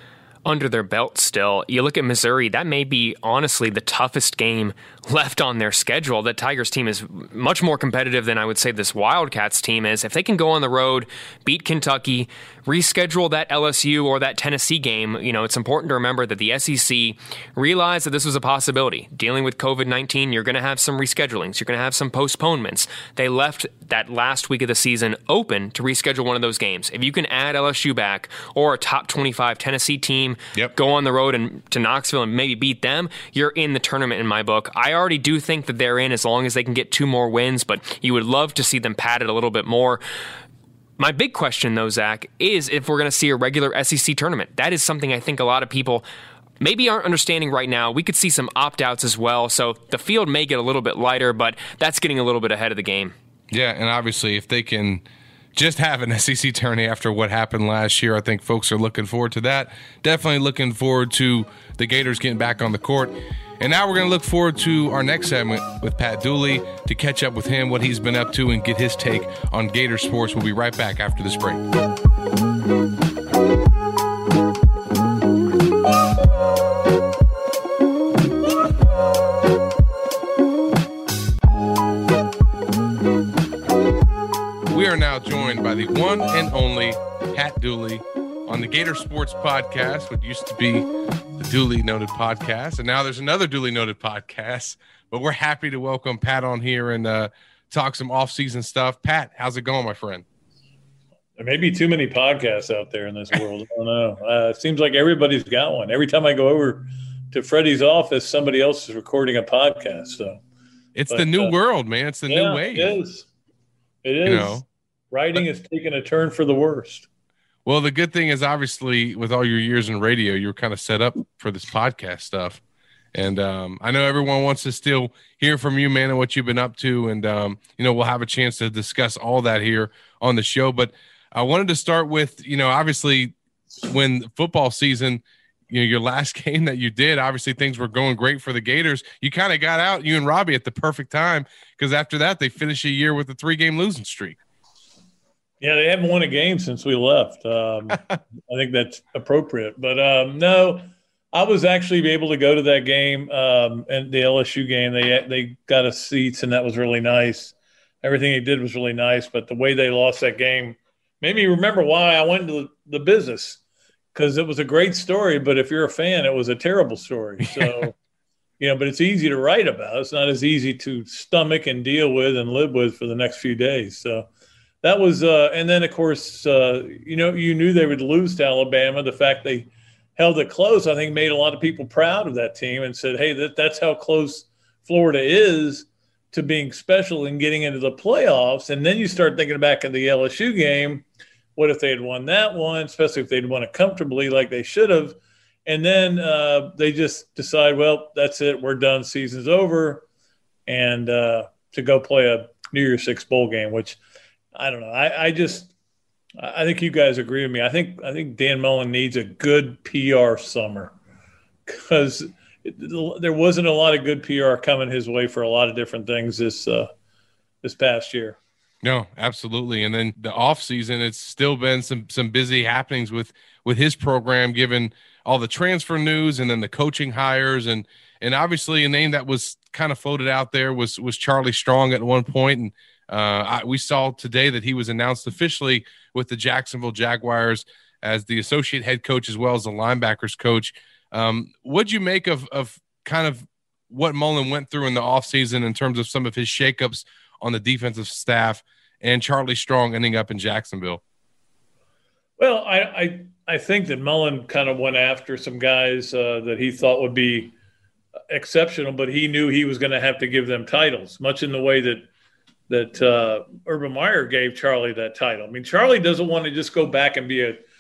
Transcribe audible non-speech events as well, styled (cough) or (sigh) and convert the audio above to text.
under their belt still. You look at Missouri, that may be honestly the toughest game left on their schedule. That Tigers team is much more competitive than I would say this Wildcats team is. If they can go on the road, beat Kentucky, reschedule that LSU or that Tennessee game, you know, it's important to remember that the SEC realized that this was a possibility. Dealing with COVID 19, you're going to have some reschedulings, you're going to have some postponements. They left that last week of the season open to reschedule one of those games. If you can add LSU back or a top 25 Tennessee team, yep. go on the road and to Knoxville and maybe beat them, you're in the tournament in my book. I I already do think that they're in as long as they can get two more wins, but you would love to see them padded a little bit more. My big question, though, Zach, is if we're going to see a regular SEC tournament. That is something I think a lot of people maybe aren't understanding right now. We could see some opt outs as well. So the field may get a little bit lighter, but that's getting a little bit ahead of the game. Yeah, and obviously, if they can just have an SEC tourney after what happened last year, I think folks are looking forward to that. Definitely looking forward to the Gators getting back on the court. And now we're going to look forward to our next segment with Pat Dooley to catch up with him, what he's been up to, and get his take on Gator sports. We'll be right back after this break. Joined by the one and only Pat Dooley on the Gator Sports Podcast, what used to be the duly noted podcast, and now there's another duly noted podcast. But we're happy to welcome Pat on here and uh, talk some off-season stuff. Pat, how's it going, my friend? There may be too many podcasts out there in this world. I don't know. (laughs) Uh, it seems like everybody's got one. Every time I go over to Freddie's office, somebody else is recording a podcast. So it's but, the new uh, world, man. It's the yeah, new way. It is. It is. You know, Writing is taking a turn for the worst. Well, the good thing is obviously with all your years in radio, you're kind of set up for this podcast stuff. And um, I know everyone wants to still hear from you, man, and what you've been up to. And, um, you know, we'll have a chance to discuss all that here on the show. But I wanted to start with, you know, obviously when football season, you know, your last (laughs) game that you did, obviously things were going great for the Gators. You kind of got out, you and Robbie, at the perfect time because after that, they finished a year with a three game losing streak. Yeah, they haven't won a game since we left. Um, (laughs) I think that's appropriate. But um, no, I was actually able to go to that game um, and the LSU game. They they got us seats, and that was really nice. Everything they did was really nice, but the way they lost that game made me remember why I went into the business because it was a great story. But if you're a fan, it was a terrible story. So. (laughs) you know, but it's easy to write about. It's not as easy to stomach and deal with and live with for the next few days. So that was, uh, and then of course, uh, you know, you knew they would lose to Alabama. The fact they held it close, I think, made a lot of people proud of that team and said, "Hey, that, that's how close Florida is to being special and getting into the playoffs." And then you start thinking back in the LSU game. What if they had won that one, especially if they'd won it comfortably like they should have? And then uh, they just decide, well, that's it, we're done, season's over, and uh, to go play a New Year's Six bowl game, which I don't know. I, I just I think you guys agree with me. I think I think Dan Mullen needs a good PR summer because there wasn't a lot of good PR coming his way for a lot of different things this uh, this past year. No, absolutely. And then the off season, it's still been some some busy happenings with with his program, given all the transfer news and then the coaching hires and and obviously a name that was kind of floated out there was was Charlie Strong at one point, and uh, I, we saw today that he was announced officially with the Jacksonville Jaguars as the associate head coach as well as the linebackers coach. Um, what'd you make of of kind of what Mullen went through in the offseason in terms of some of his shakeups on the defensive staff and Charlie Strong ending up in Jacksonville? Well, I I, I think that Mullen kind of went after some guys uh, that he thought would be exceptional, but he knew he was going to have to give them titles, much in the way that that uh, Urban Meyer gave Charlie that title. I mean, Charlie doesn't want to just go back and be a